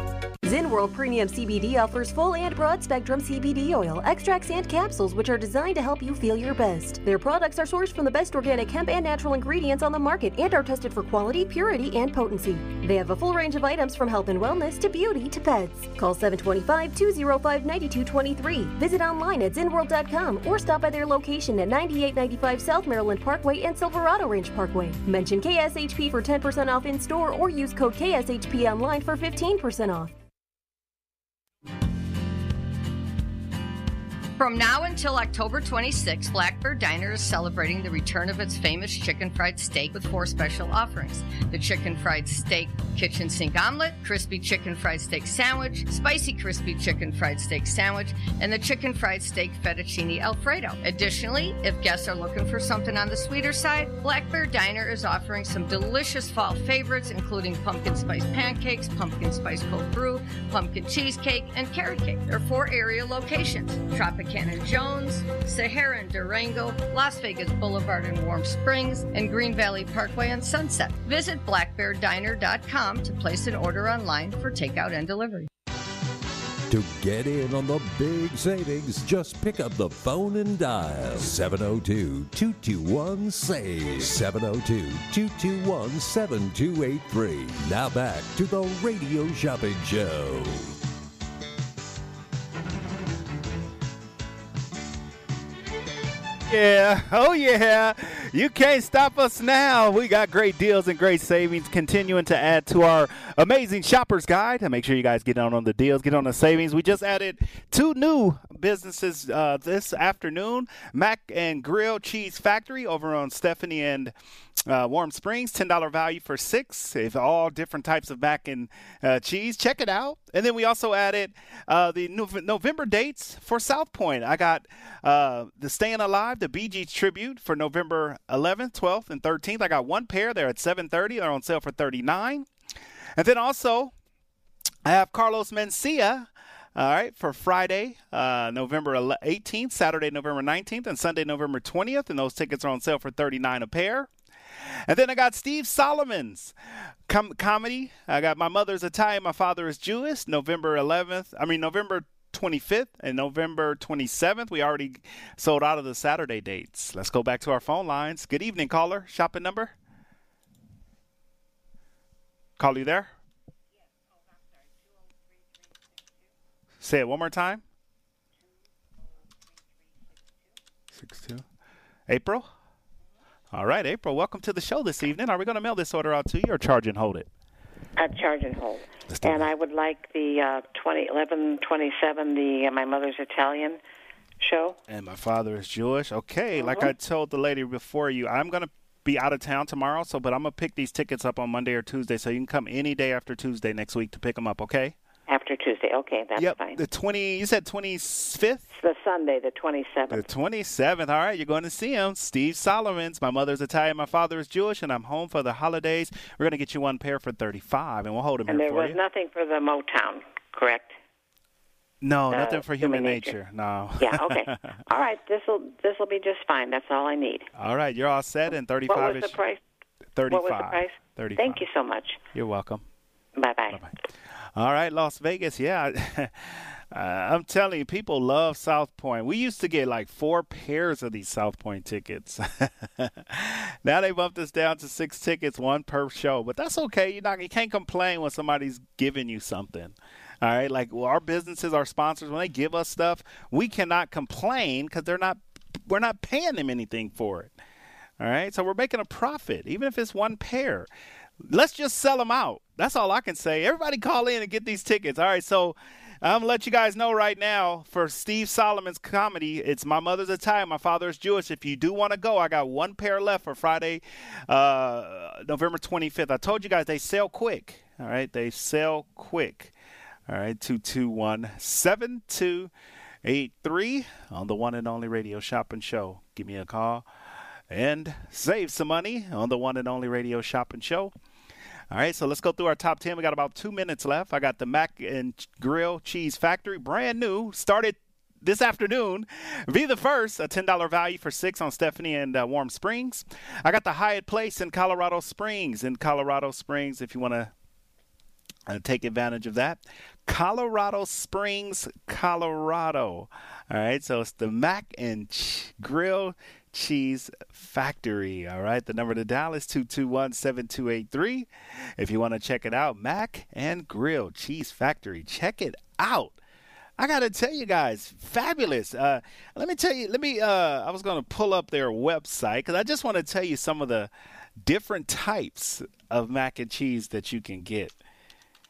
Zinworld Premium CBD offers full and broad spectrum CBD oil, extracts, and capsules which are designed to help you feel your best. Their products are sourced from the best organic hemp and natural ingredients on the market and are tested for quality, purity, and potency. They have a full range of items from health and wellness to beauty to pets. Call 725 205 9223. Visit online at zinworld.com or stop by their location at 9895 South Maryland Parkway and Silverado Range Parkway. Mention KSHP for 10% off in store or use code KSHP online for 15% off. From now until October 26, Black Bear Diner is celebrating the return of its famous chicken fried steak with four special offerings the chicken fried steak kitchen sink omelet, crispy chicken fried steak sandwich, spicy crispy chicken fried steak sandwich, and the chicken fried steak fettuccine alfredo. Additionally, if guests are looking for something on the sweeter side, Black Bear Diner is offering some delicious fall favorites, including pumpkin spice pancakes, pumpkin spice cold brew, pumpkin cheesecake, and carrot cake. There are four area locations Tropicana Jones, Sahara and Durango, Las Vegas Boulevard and Warm Springs, and Green Valley Parkway and Sunset. Visit blackbeardiner.com to place an order online for takeout and delivery. To get in on the big savings, just pick up the phone and dial 702 221 SAVE. 702 221 7283. Now back to the Radio Shopping Show. Yeah, oh yeah. You can't stop us now. We got great deals and great savings continuing to add to our amazing shopper's guide. And make sure you guys get on on the deals, get on the savings. We just added two new businesses uh, this afternoon Mac and Grill Cheese Factory over on Stephanie and uh, Warm Springs, $10 value for six. If all different types of mac and uh, cheese, check it out. And then we also added uh, the November dates for South Point. I got uh, the Staying Alive, the Gees tribute for November 11th, 12th, and 13th. I got one pair They're at 7:30. They're on sale for 39. And then also, I have Carlos Mencia. All right, for Friday, uh, November 18th, Saturday, November 19th, and Sunday, November 20th. And those tickets are on sale for 39 a pair. And then I got Steve Solomon's com- comedy. I got My Mother's Italian, My Father is Jewish, November 11th. I mean, November 25th and November 27th. We already sold out of the Saturday dates. Let's go back to our phone lines. Good evening, caller. Shopping number? Call you there? Say it one more time. Six two. April? All right, April, welcome to the show this evening. Are we going to mail this order out to you or charge and hold it? A charge and hold. And I would like the uh, 20, 1127, the uh, My Mother's Italian show. And my father is Jewish. Okay, like Mhm. I told the lady before you, I'm going to be out of town tomorrow, so but I'm going to pick these tickets up on Monday or Tuesday, so you can come any day after Tuesday next week to pick them up, okay? After Tuesday. Okay, that's yep, fine. the 20, you said 25th? It's the Sunday, the 27th. The 27th. All right, you're going to see him. Steve Solomons. My mother's Italian, my father is Jewish, and I'm home for the holidays. We're going to get you one pair for 35 and we'll hold them and here there was you. nothing for the Motown, correct? no, uh, nothing for human, human nature. No. Yeah, okay. all right, this will this will be just fine. That's all I need. all right, you're all set and 35 What is the price? 35. What was the price? 35. Thank you so much. You're welcome. Bye bye. All right, Las Vegas. Yeah, uh, I'm telling you, people love South Point. We used to get like four pairs of these South Point tickets. now they bumped us down to six tickets, one per show. But that's okay. You're not, you can't complain when somebody's giving you something. All right, like well, our businesses, our sponsors, when they give us stuff, we cannot complain because they're not, we're not paying them anything for it. All right, so we're making a profit, even if it's one pair. Let's just sell them out. That's all I can say. Everybody call in and get these tickets. All right, so I'm gonna let you guys know right now for Steve Solomon's comedy. It's my mother's Italian, my father's Jewish. If you do want to go, I got one pair left for Friday, uh, November 25th. I told you guys they sell quick. All right, they sell quick. All right, two two one seven two eight three on the one and only radio shopping show. Give me a call and save some money on the one and only radio shopping show. All right, so let's go through our top 10. We got about two minutes left. I got the Mac and Grill Cheese Factory, brand new, started this afternoon. Be the first, a $10 value for six on Stephanie and uh, Warm Springs. I got the Hyatt Place in Colorado Springs. In Colorado Springs, if you want to uh, take advantage of that. Colorado Springs, Colorado. All right, so it's the Mac and Grill Cheese Factory. All right, the number to dial is 221 7283. If you want to check it out, Mac and Grill Cheese Factory. Check it out. I gotta tell you guys, fabulous. Uh, let me tell you. Let me. Uh, I was gonna pull up their website because I just want to tell you some of the different types of mac and cheese that you can get.